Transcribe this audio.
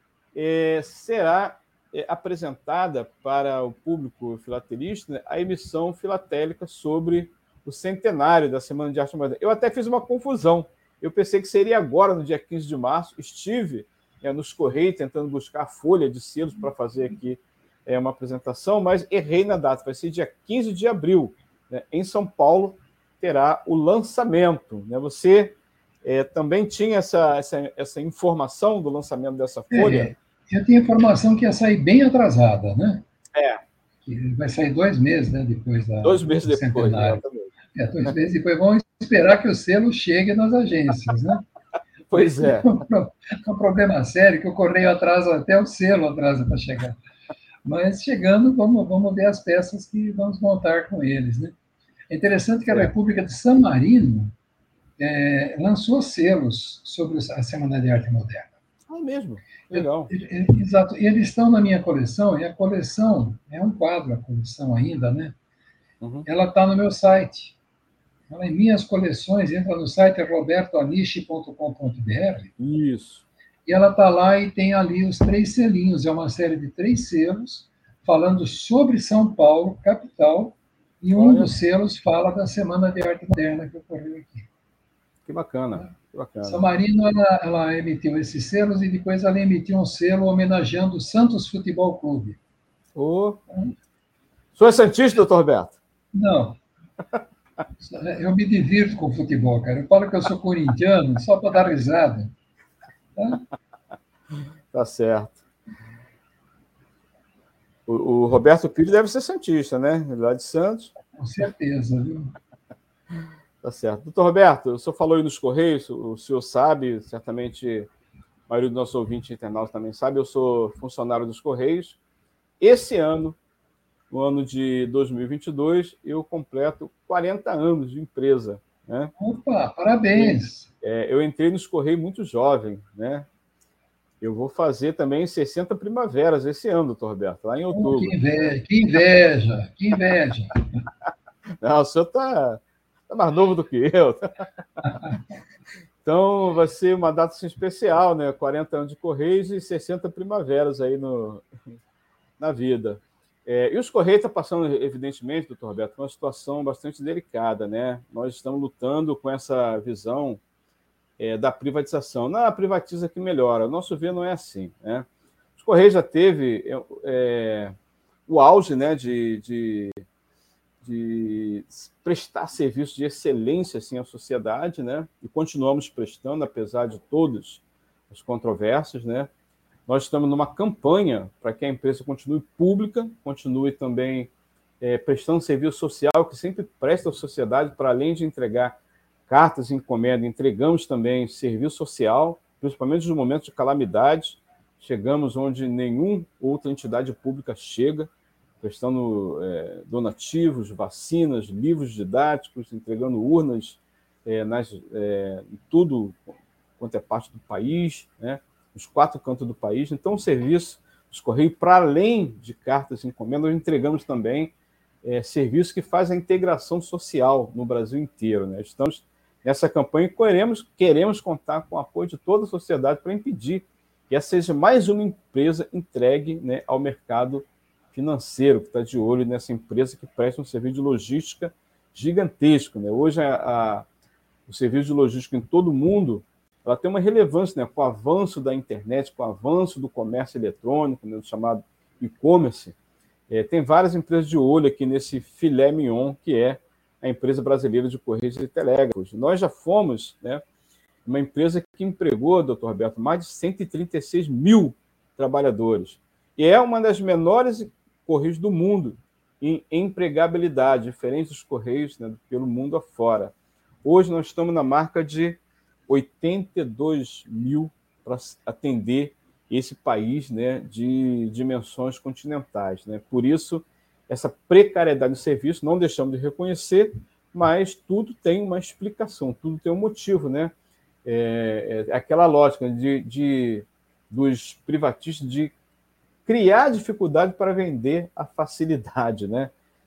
é, será é, apresentada para o público filatelista né, a emissão filatélica sobre o centenário da Semana de Arte Moderna. Eu até fiz uma confusão eu pensei que seria agora, no dia 15 de março. Estive é, nos Correios tentando buscar a folha de selos para fazer aqui é, uma apresentação, mas errei na data. Vai ser dia 15 de abril. Né? Em São Paulo terá o lançamento. Né? Você é, também tinha essa, essa, essa informação do lançamento dessa folha? É, eu tinha informação que ia sair bem atrasada, né? É. Que vai sair dois meses né, depois da. Dois meses depois, exatamente. É, dois meses depois vão esperar que o selo chegue nas agências, né? Pois é. É um problema sério que o correio atrasa, até o selo atrasa para chegar. Mas chegando, vamos, vamos ver as peças que vamos montar com eles, né? É interessante que a é. República de San Marino é, lançou selos sobre a Semana de Arte Moderna. Mesmo? Legal. exato. E eles estão na minha coleção, e a coleção, é um quadro a coleção ainda, né? Uhum. Ela está no meu site. Ela em minhas coleções, entra no site robertoaniche.com.br. Isso. E ela está lá e tem ali os três selinhos. É uma série de três selos falando sobre São Paulo, capital, e um Olha. dos selos fala da Semana de Arte Moderna que ocorreu aqui. Que bacana. Que bacana. São Marino, ela, ela, emitiu esses selos e depois ela emitiu um selo homenageando o Santos Futebol Clube. Oh. Então, o senhor é Santista, doutor Roberto? Não. Eu me divirto com futebol, cara. Eu falo que eu sou corintiano só para dar risada. Tá? tá certo. O, o, Roberto Pires deve ser Santista, né? Lá de Santos. Com certeza, viu? Tá certo. Doutor Roberto, o senhor falou aí nos Correios, o senhor sabe, certamente a maioria dos nossos ouvintes internautas também sabe, eu sou funcionário dos Correios. Esse ano no ano de 2022, eu completo 40 anos de empresa. Né? Opa, parabéns! É, eu entrei nos Correios muito jovem, né? Eu vou fazer também 60 primaveras esse ano, doutor Roberto, lá em outubro. Oh, que inveja, que inveja! Que inveja. Não, o senhor está tá mais novo do que eu. Então, vai ser uma data assim, especial, né? 40 anos de Correios e 60 primaveras aí no, na vida. É, e os Correios estão passando, evidentemente, doutor Roberto, uma situação bastante delicada. Né? Nós estamos lutando com essa visão é, da privatização. Não, privatiza que melhora. O nosso ver não é assim. Né? Os Correios já teve é, é, o auge né, de, de, de, prestar serviços de excelência assim, à sociedade, né? e continuamos prestando, apesar de todas as controvérsias, né? Nós estamos numa campanha para que a empresa continue pública, continue também é, prestando serviço social, que sempre presta à sociedade, para além de entregar cartas e encomenda, entregamos também serviço social, principalmente nos momentos de calamidade. Chegamos onde nenhuma outra entidade pública chega, prestando é, donativos, vacinas, livros didáticos, entregando urnas é, nas, é, em tudo quanto é parte do país, né? nos quatro cantos do país. Então, o serviço dos Correios, para além de cartas e encomendas, entregamos também é, serviços que fazem a integração social no Brasil inteiro. Né? Estamos nessa campanha e queremos, queremos contar com o apoio de toda a sociedade para impedir que essa seja mais uma empresa entregue né, ao mercado financeiro, que está de olho nessa empresa que presta um serviço de logística gigantesco. Né? Hoje, a, a, o serviço de logística em todo o mundo ela tem uma relevância né, com o avanço da internet, com o avanço do comércio eletrônico, né, chamado e-commerce. É, tem várias empresas de olho aqui nesse filé mignon, que é a empresa brasileira de Correios e Telégrafos. Nós já fomos né, uma empresa que empregou, doutor Roberto, mais de 136 mil trabalhadores. E é uma das menores Correios do mundo em empregabilidade, diferente dos Correios né, pelo mundo afora. Hoje nós estamos na marca de 82 mil para atender esse país né, de dimensões continentais. Né? Por isso, essa precariedade do serviço, não deixamos de reconhecer, mas tudo tem uma explicação, tudo tem um motivo. Né? É, é aquela lógica de, de, dos privatistas de criar dificuldade para vender a facilidade. Né?